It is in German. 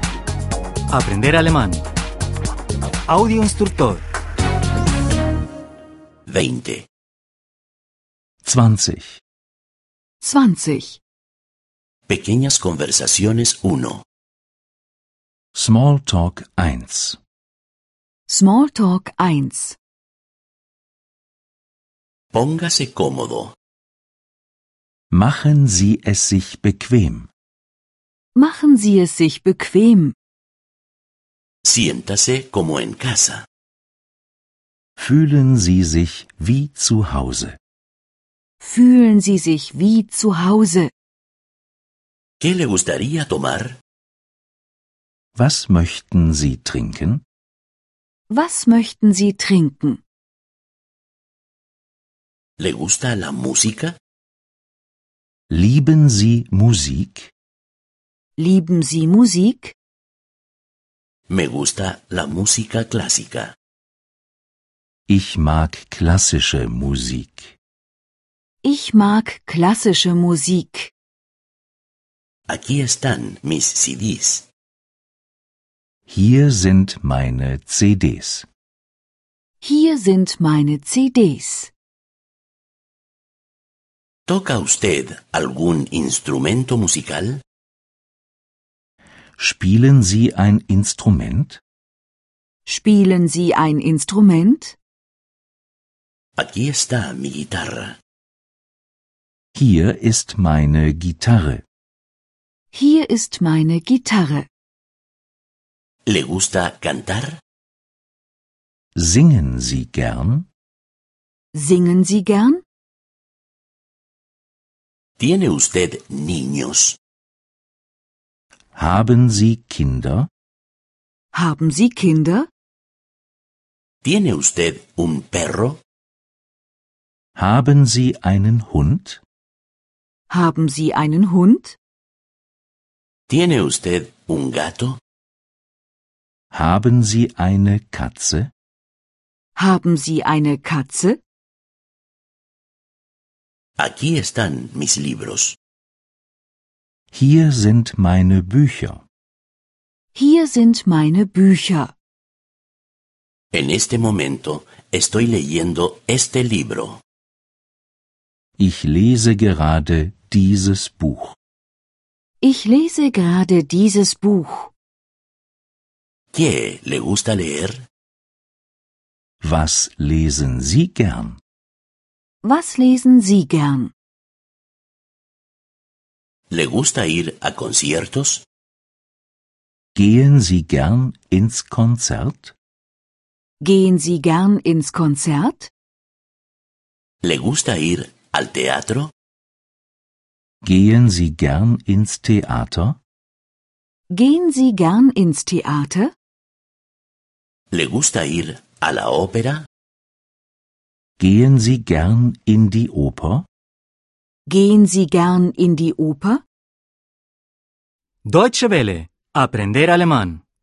Aprender alemán. Audio instructor. 20. 20. 20. Pequeñas conversaciones 1. Smalltalk 1. Smalltalk 1. Póngase cómodo. Machen Sie es sich bequem. Machen Sie es sich bequem. Siéntase como en casa. Fühlen Sie sich wie zu Hause. Fühlen Sie sich wie zu Hause. ¿Qué le gustaría tomar? Was möchten Sie trinken? Was möchten Sie trinken? ¿Le gusta la música? Lieben Sie Musik? Lieben Sie Musik? Me gusta la música clásica. Ich mag klassische Musik. Ich mag klassische Musik. Aquí están mis CDs. Hier sind meine CDs. Hier sind meine CDs. ¿Toca usted algún instrumento musical? Spielen Sie ein Instrument? Spielen Sie ein Instrument? Aquí está mi guitarra. Hier ist meine Gitarre. Hier ist meine Gitarre. ¿Le gusta cantar? Singen Sie gern? Singen Sie gern? ¿Tiene usted niños? Haben Sie Kinder? Haben Sie Kinder? ¿Tiene usted un perro? Haben Sie einen Hund? Haben Sie einen Hund? ¿Tiene usted un gato? Haben Sie eine Katze? Haben Sie eine Katze? Aquí están mis libros. Hier sind meine Bücher. Hier sind meine Bücher. En este momento estoy leyendo este libro. Ich lese gerade dieses Buch. Ich lese gerade dieses Buch. ¿Qué le gusta leer? Was lesen Sie gern? Was lesen Sie gern? ¿Le gusta ir a conciertos? Gehen Sie gern ins Konzert? Gehen Sie gern ins Konzert? ¿Le gusta ir al teatro? Gehen Sie gern ins Theater? Gehen Sie gern ins Theater? ¿Le gusta ir a la ópera? Gehen Sie gern in die Oper? Gehen Sie gern in die Oper? Deutsche Welle. Aprender alemán.